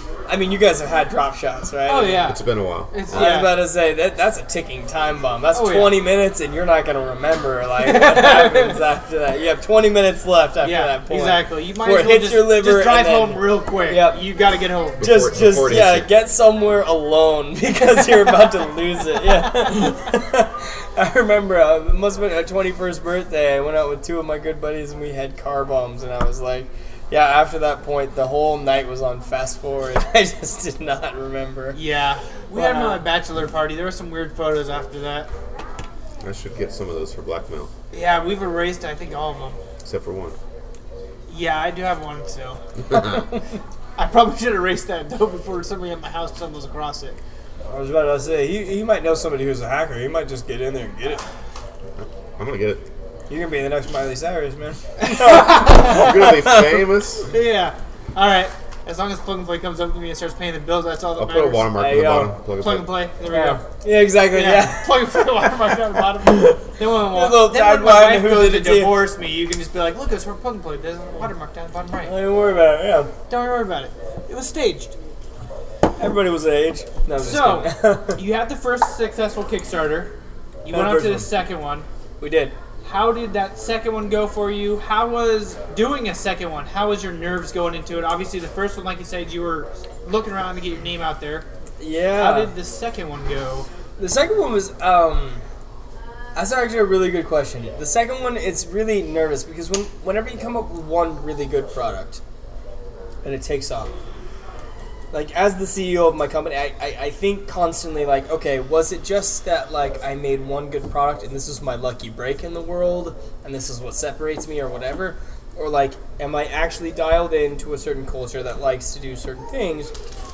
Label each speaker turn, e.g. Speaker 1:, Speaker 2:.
Speaker 1: I mean, you guys have had drop shots, right?
Speaker 2: Oh, yeah.
Speaker 3: It's been a while.
Speaker 2: It's-
Speaker 1: I
Speaker 2: yeah.
Speaker 1: was about to say that that's a ticking time bomb. That's
Speaker 2: Oh, yeah.
Speaker 1: 20 minutes, and you're not gonna remember like what happens after that. You have 20 minutes left after
Speaker 2: yeah,
Speaker 1: that point.
Speaker 2: exactly. You might
Speaker 1: Where
Speaker 2: as
Speaker 1: it
Speaker 2: well
Speaker 1: hits
Speaker 2: just,
Speaker 1: your liver
Speaker 2: just drive
Speaker 1: and then-
Speaker 2: home real quick.
Speaker 1: Yep.
Speaker 2: You gotta get home.
Speaker 1: Just,
Speaker 3: Before-
Speaker 1: just
Speaker 3: before it
Speaker 1: yeah,
Speaker 3: hits you.
Speaker 1: get somewhere alone because you're about to lose it. Yeah, I remember uh, it must have been our 21st birthday. I went out with two of my good buddies, and we had car bombs, and I was like. Yeah, after that point, the whole night was on fast forward. I just did not remember.
Speaker 2: Yeah. We
Speaker 1: But,
Speaker 2: had
Speaker 1: uh,
Speaker 2: another bachelor party. There were some weird photos after that.
Speaker 3: I should get some of those for blackmail,
Speaker 2: Yeah, we've erased, I think, all of them.
Speaker 3: except for one.
Speaker 2: Yeah, I do have one too. I probably should erase that though before somebody at my house stumbles across it.
Speaker 1: I was about to say, he, he might know somebody who's a hacker. He might just get in there and get it.
Speaker 3: I'm gonna get it.
Speaker 1: You're gonna be the next Miley Cyrus, man.
Speaker 3: I'm gonna be famous.
Speaker 2: Yeah. All right. As long as plug and play comes up to me and starts paying the bills, that's all that
Speaker 3: I'll put
Speaker 2: matters.
Speaker 3: a watermark
Speaker 1: There
Speaker 3: on the
Speaker 1: you go.
Speaker 3: bottom. Plug,
Speaker 2: Plug
Speaker 3: and
Speaker 2: and play. There we go.
Speaker 1: Yeah, exactly.
Speaker 2: Yeah.
Speaker 1: Yeah.
Speaker 2: Plug and play watermark on the bottom. Then when,
Speaker 1: Your little
Speaker 2: then when my
Speaker 1: tagline,
Speaker 2: wife
Speaker 1: who
Speaker 2: goes
Speaker 1: did
Speaker 2: to
Speaker 1: it to you?
Speaker 2: divorce me, you can just be like, "Look, it's for plug and play. There's a watermark down the bottom right.
Speaker 1: Don't even worry about it. Yeah.
Speaker 2: Don't worry about it. It was staged."
Speaker 1: Everybody was at age. No, I'm just
Speaker 2: So
Speaker 1: kidding.
Speaker 2: you had the first successful Kickstarter. You
Speaker 1: That
Speaker 2: went on
Speaker 1: first
Speaker 2: to the
Speaker 1: one.
Speaker 2: second one.
Speaker 1: we did.
Speaker 2: How did that second one go for you? How was doing a second one? How was your nerves going into it? Obviously, the first one, like you said, you were looking around to get your name out there.
Speaker 1: Yeah.
Speaker 2: How did the second one go?
Speaker 1: The second one was um that's actually a really good question. The second one it's really nervous because when whenever you come up with one really good product and it takes off. Like as the CEO of my company, I, I, I think constantly like, okay, was it just that like I made one good product and this is my lucky break in the world and this is what separates me or whatever? Or like am I actually dialed into a certain culture that likes to do certain things?